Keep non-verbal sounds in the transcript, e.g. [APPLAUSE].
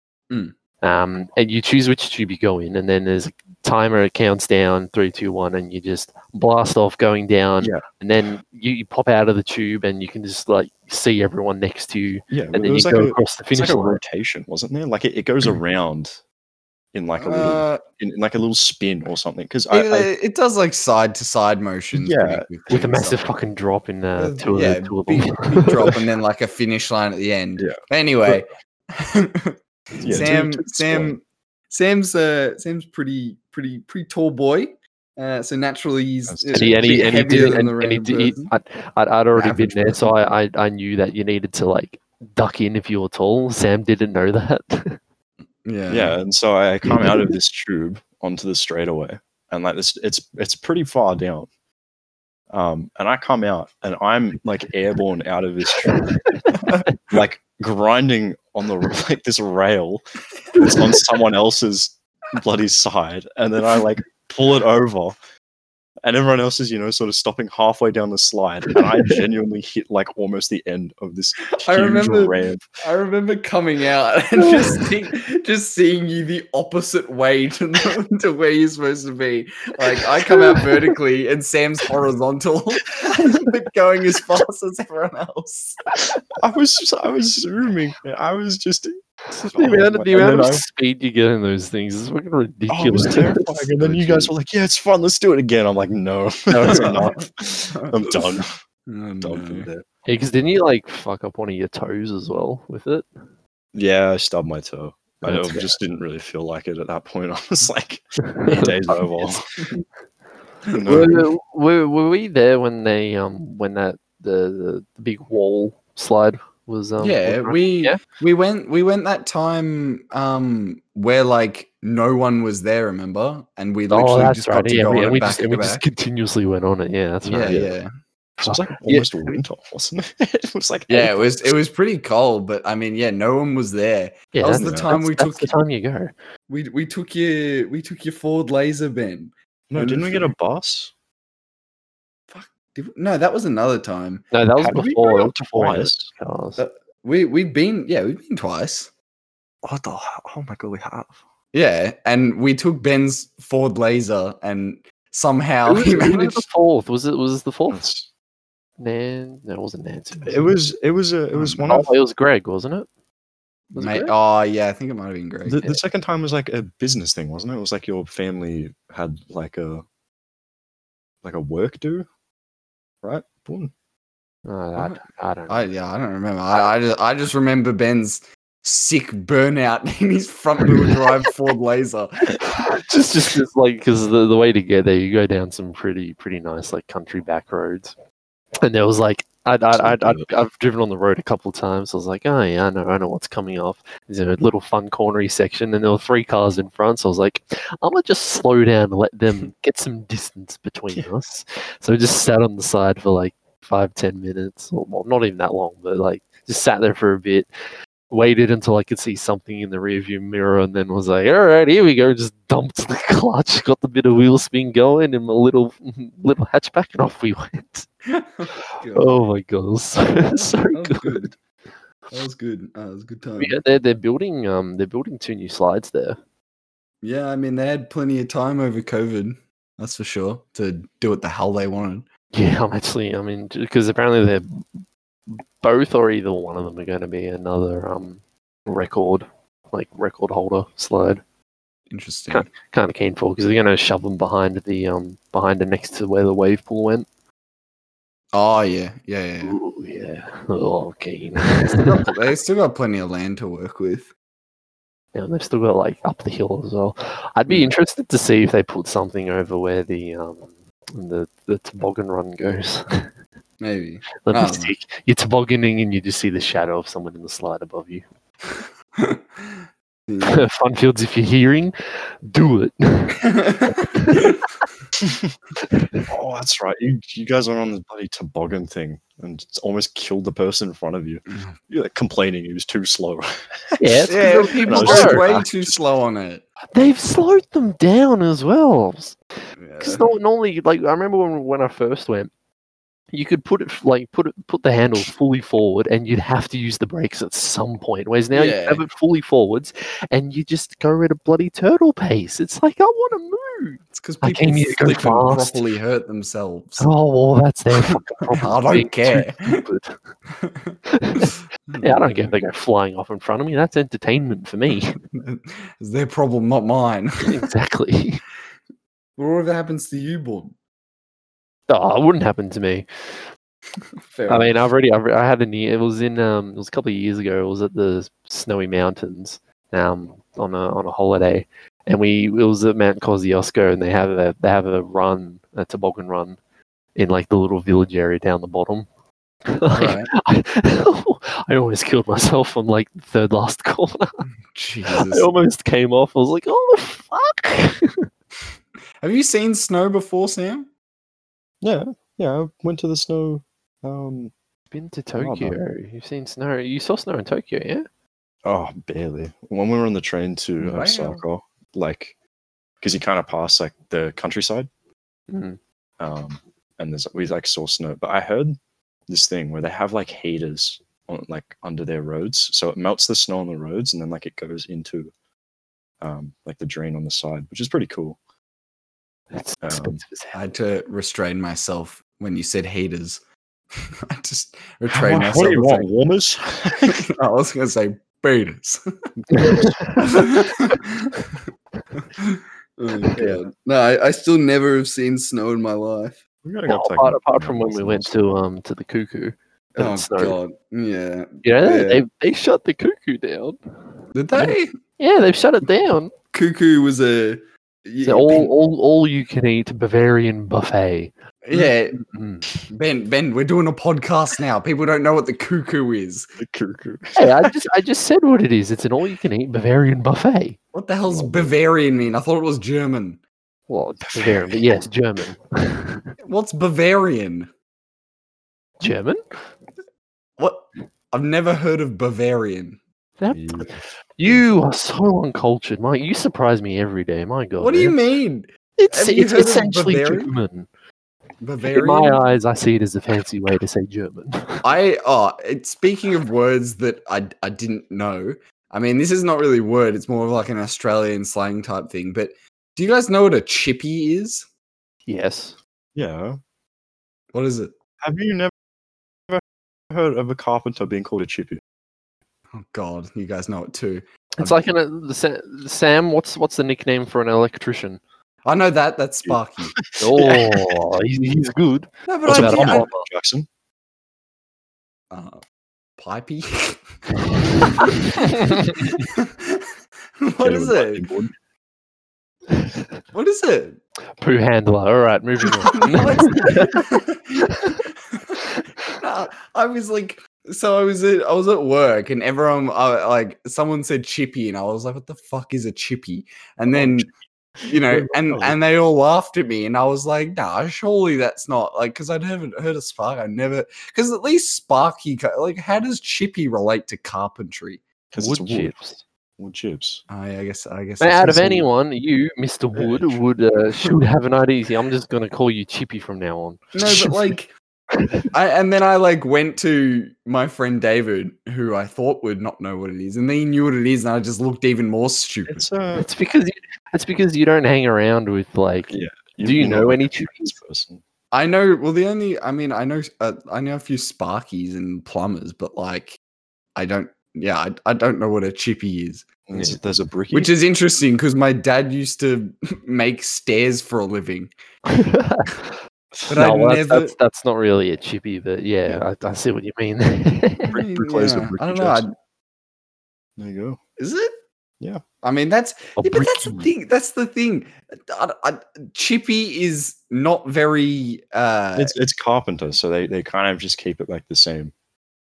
Hmm. Mm. Um, and you choose which tube you go in, and then there's a timer. It counts down three, two, one, and you just blast off going down. Yeah. And then you, you pop out of the tube, and you can just like see everyone next to you, yeah, and it then you was like go a, across the it's like finish a line. rotation, wasn't there? Like it, it goes around in like a little uh, in, in like a little spin or something. Because I, I it, it does like side to side motions. Yeah, pretty quickly With a and massive stuff. fucking drop in Uh, uh, two, yeah, of the, two of them. big, big [LAUGHS] drop and then like a finish line at the end. Yeah. Anyway, [LAUGHS] yeah, to- Sam, to explain. Sam, Sam's uh, Sam's pretty, pretty, pretty tall boy. Uh, so naturally he's That's uh, true. And he, and he, bit and he heavier did, than and, the and he random did, he, person. I'd, I'd, I'd already been average there, so I, I, I knew that you needed to like duck in if you were tall. Sam didn't know that. [LAUGHS] yeah, yeah and so i come out of [LAUGHS] this tube onto the straightaway and like this it's it's pretty far down um and i come out and i'm like airborne out of this [LAUGHS] tube like grinding on the [LAUGHS] like this rail that's on someone else's bloody side and then i like pull it over and everyone else is you know sort of stopping halfway down the slide [LAUGHS] and i genuinely hit like almost the end of this huge I remember- ramp I remember coming out [LAUGHS] and just see, just seeing you the opposite way to, the, [LAUGHS] to where you're supposed to be. Like I come out vertically and Sam's horizontal, [LAUGHS] but going as fast as everyone else. I was just, I was zooming. man. I was just the amount, of, the And amount then of I- speed you get in those things is fucking oh, it was ridiculous. terrifying. And then [LAUGHS] you guys were like, "Yeah, it's fun. Let's do it again." I'm like, "No, [LAUGHS] that's enough. [LAUGHS] I'm done. [LAUGHS] Oh, done from there." because didn't you like fuck up one of your toes as well with it? Yeah, I stubbed my toe. I That's don't- fair. just didn't really feel like it at that point. [LAUGHS] I was like, [LAUGHS] "Day's over." no. Were, were, were we there when they um when that the, the big wall slide was um yeah, was- we yeah? we went we went that time um where like no one was there, remember? And we oh literally that's just got right to yeah go we, on and it we back just to and we back. just continuously went on it yeah that's yeah, right yeah. 'Cause it was like almost winter, wasn't it? [LAUGHS] It was like Yeah, it was it was pretty cold, but I mean, yeah, no one was there. yeah That was that's- the time that's- we that's took the time you go We we took your we took your Ford Laser, Ben. no, didn't we get a bus? Did we- no, that was another time. No, that was Had we before. gone That was before I twice? got cars. That- We we've been yeah we've been twice. What the? Oh my god, we have. Yeah, and we took Ben's Ford Laser, and Who somehow was- [LAUGHS] he who was managed. the fourth. Was it? Was it the fourth? It's- Nan? No, it wasn't Nancy. It was. It was a. It was one Oh, of it was Greg, wasn't it? Was it Mate, Greg? oh yeah, I think it might have been Greg. The, the second time was like a business thing, wasn't it? It was like your family had like a like a work do, right? Boom. No, I, what? I don't know. I yeah, I don't remember. I, I just I just remember Ben's sick burnout [LAUGHS] in his front wheel drive Ford [LAUGHS] Laser. [LAUGHS] just, just, just like because the, the way to get there, you go down some pretty, pretty nice like country back roads, and there was like. I'd, I'd, Sort I'd, of I'd, I've driven on the road a couple of times. I was like, oh yeah, I know, I know what's coming off. There's a little fun cornery section, and there were three cars in front. So I was like, I'm gonna just slow down and let them get some distance between us. So I just sat on the side for like five, ten minutes, or well, not even that long, but like just sat there for a bit, waited until I could see something in the rearview mirror, and then was like, all right, here we go. Just dumped [LAUGHS] the clutch, got the bit of wheel spin going in my little [LAUGHS] little hatchback, and off we went. Oh my god, it was so, [LAUGHS] so good. That was Oh, good. That was good. That was a good time. Yeah, they're, they're building um they're building two new slides there. Yeah, I mean they had plenty of time over COVID, that's for sure, to do what the hell they wanted. Yeah, I'm actually. I mean, because apparently they're both or either one of them are going to be another um record, like record holder slide. Interesting. Cut. Kind of keen for because they're going to shove them behind the um behind the next to where the wave pool went. Oh yeah, yeah, yeah. yeah. Ooh, yeah. Oh, keen. Still got- they still got plenty of land to work with. Yeah, and they've still got like up the hill as well. I'd be Mm. interested to see if they put something over where the um the the toboggan run goes. [LAUGHS] Maybe. [LAUGHS] That'd be Oh. sick. You're tobogganing and you just see the shadow of someone in the slide above you. [LAUGHS] Yeah. Fun fields, if you're hearing, do it. [LAUGHS] Oh, that's right. You, you guys went on this bloody toboggan thing and it's almost killed the person in front of you. You're like, complaining he was too slow. [LAUGHS] yeah, [LAUGHS] yeah, people people No, it's are slow. way too slow [LAUGHS] on it. They've slowed them down as well. Because Yeah. normally, like I remember when when I first went, you could put it f- like put it put the handle fully forward, and you'd have to use the brakes at some point. Whereas now you Yeah. have it fully forwards, and you just go at a bloody turtle pace. It's like I want to move. It's because I people came here to go flip and fast. properly hurt themselves. Oh well, that's [LAUGHS] their fucking problem. [LAUGHS] I Being don't too care. stupid. [LAUGHS] yeah, I don't care if they go flying off in front of me. That's entertainment for me. [LAUGHS] [LAUGHS] It's their problem, not mine. [LAUGHS] exactly. Whatever happens to you, Bob. Oh, it wouldn't happen to me. [LAUGHS] Fair I mean, I've already, I've, I had a knee. It was in, um, it was a couple of years ago. It was at the Snowy Mountains, um, on a on a holiday, and we it was at Mount Kosciuszko, and they have a they have a run, a toboggan run, in like the little village area down the bottom. Like, [LAUGHS] Right. I, I almost killed myself on like the third last [LAUGHS] corner. I Jesus. almost came off. I was like, oh fuck! Have you seen snow before, Sam? yeah, yeah. I went to the snow. Um, Been to Oh, no. Tokyo. You've seen snow. You saw snow in Tokyo, yeah? oh, barely. When we were on the train to Wow. Osaka, like, because you kind of pass like the countryside. Mm. um, and there's we like saw snow. But I heard this thing where they have like haters on like under their roads, so it melts the snow on the roads, and then like it goes into um, like the drain on the side, which is pretty cool. That's Um, expensive as I hell. had to restrain myself when you said haters. [LAUGHS] I just restrained myself. What- what do you and want, warmers? [LAUGHS] said- [LAUGHS] I was going to say [LAUGHS] [LAUGHS] beaters. [LAUGHS] Oh, No, I, I still never have seen snow in my life. we gotta Well, go play apart, Mountain apart from when Mountains we went and to um to the cuckoo, But Oh it's snow. god, yeah. yeah, Yeah. They, they shut the cuckoo down. Did they? Yeah, they've shut it down. Cuckoo was a It's an all all all you can eat Bavarian buffet. yeah. Mm. Ben, Ben, we're doing a podcast now. People don't know what the cuckoo is. the cuckoo. hey, I just I just said what it is. It's an all you can eat Bavarian buffet. What the hell's Bavarian mean? I thought it was German. Well, it's Bavarian, but yes, German. [LAUGHS] What's Bavarian? German? What? I've never heard of Bavarian. That- Yeah. you are so uncultured, Mike. You surprise me every day. My God, what do you man. mean? It's Have you it's heard of essentially Bavarian? German. Bavarian? In my uh, eyes, I see it as a fancy way to say German. [LAUGHS] I oh, it, speaking of words that I I didn't know. I mean, this is not really a word. It's more of like an Australian slang type thing. But do you guys know what a chippy is? yes. [LAUGHS] yeah. What is it? Have you never never heard of a carpenter being called a chippy? Oh God, you guys know it too. It's Um, like an, uh, the Sa- Sam. What's what's the nickname for an electrician? I know that. That's [LAUGHS] Sparky. [LAUGHS] Oh, he's, he's good. no, but What's I, about did, I, Omar? Jackson. uh, pipey. what [LAUGHS] Get Uh, him is a it? lightning board. What is it? Poo handler. All right, moving [LAUGHS] on. Nah, I was like, so I was at I was at work and everyone I, like someone said chippy and I was like, what the fuck is a chippy? And then you know, and and they all laughed at me and I was like, nah, surely that's not like because I never heard of Spark. I never because at least Sparky ca- like how does chippy relate to carpentry? 'Cause it's Wood wood. chips. Wood chips. I, I guess I guess Man, that's out of also- anyone, you, Mister Yeah, Wood, true. would uh, should have an idea. I'm just gonna call you Chippy from now on. No, [LAUGHS] but like, I and then I like went to my friend David, who I thought would not know what it is, and then he knew what it is, and I just looked even more stupid. It's uh, It's because you, it's because you don't hang around with like. Yeah. Do you you're not know like any a Japanese chippies? person? I know. Well, the only I mean, I know uh, I know a few Sparkies and plumbers, but like, I don't. Yeah, I, I don't know what a chippy is. There's, there's a bricky. Which is interesting because my dad used to [LAUGHS] make stairs for a living. [LAUGHS] but I well, that's, never- that's, that's not really a chippy, but yeah, I, I see what you mean. Brick- bricklayers are Yeah, bricky I don't know. I- jobs. there you go. Is it? Yeah. I mean, that's A yeah, but [LAUGHS] that's the bricky. thing. That's the thing. I- I- Chippy is not very. uh It's it's carpenter, so they, they kind of just keep it like the same.